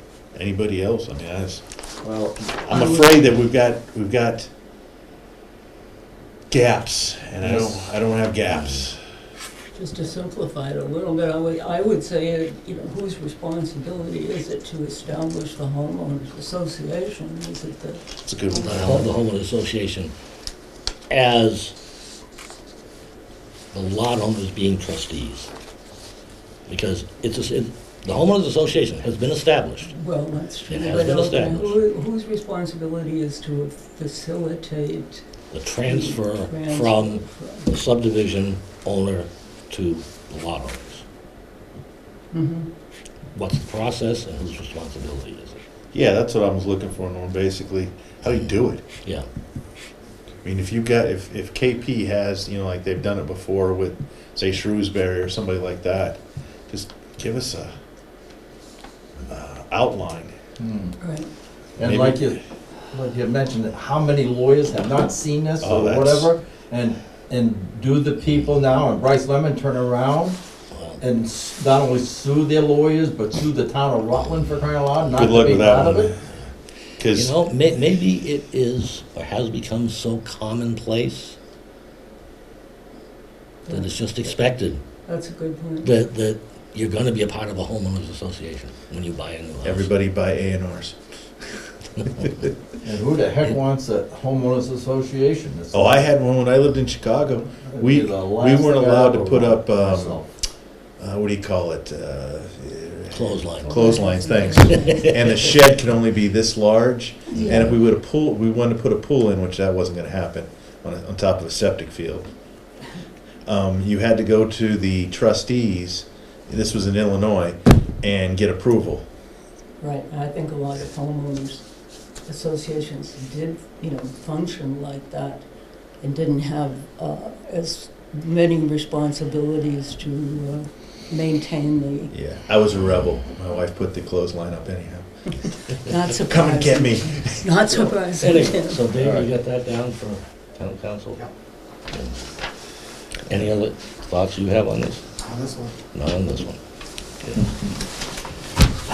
anybody else, I mean, that's. Well, I'm afraid that we've got, we've got gaps, and I don't, I don't have gaps. Just to simplify it a little bit, I would, I would say, you know, whose responsibility is it to establish the homeowners association? Is it the, It's a good the one. home- the homeowner association as the lot owners being trustees. Because it's, a s- it- the homeowners association has been established. well, that's true. It has but been okay, established. who- Whose responsibility is to facilitate? The transfer transfer from from- the subdivision owner to the lot owners. Mhm. What's the process and whose responsibility is it? Yeah, that's what I was looking for, Norm, basically. How do you do it? Yeah, I mean, if you got, if, if KP has, you know, like they've done it before with, say, Shrewsbury or somebody like that, just give us a, uh, outline. hmm. Right, and Maybe- like you, like you mentioned, how many lawyers have not seen this or Oh, that's- whatever? And, and do the people now, and Bryce Lemon turn around well, and s- not only sue their lawyers, but sue the town of Rutland for crying out loud, not Good luck to be with that part of one. it? you Cause, know, may, maybe it is or has become so commonplace that it's just expected that's a good point. that, that you're gonna be a part of a homeowners association when you buy a new house. everybody buy A and Rs. And who the heck wants a homeowners association? It's- Oh, I had one when I lived in Chicago. it'd we- be the we last weren't thing I'd allowed to ever put want up, um, myself. Uh, what do you call it? Uh, Clothesline. clotheslines, thanks. and the shed can only be this large. And if we would have pool, we wanted to put a pool in, which that wasn't going to happen on, a, on top of a septic field. Um, you had to go to the trustees. This was in Illinois, and get approval. Right, and I think a lot of homeowners associations did, you know, function like that and didn't have uh, as many responsibilities to uh, maintain the, Yeah, I was a rebel. My wife put the clothesline up anyhow. not surprising. Come and get me. Not surprising. Anyway, so Dave, you got that down for town council? Any other thoughts you have on this? On this one. Not on this one.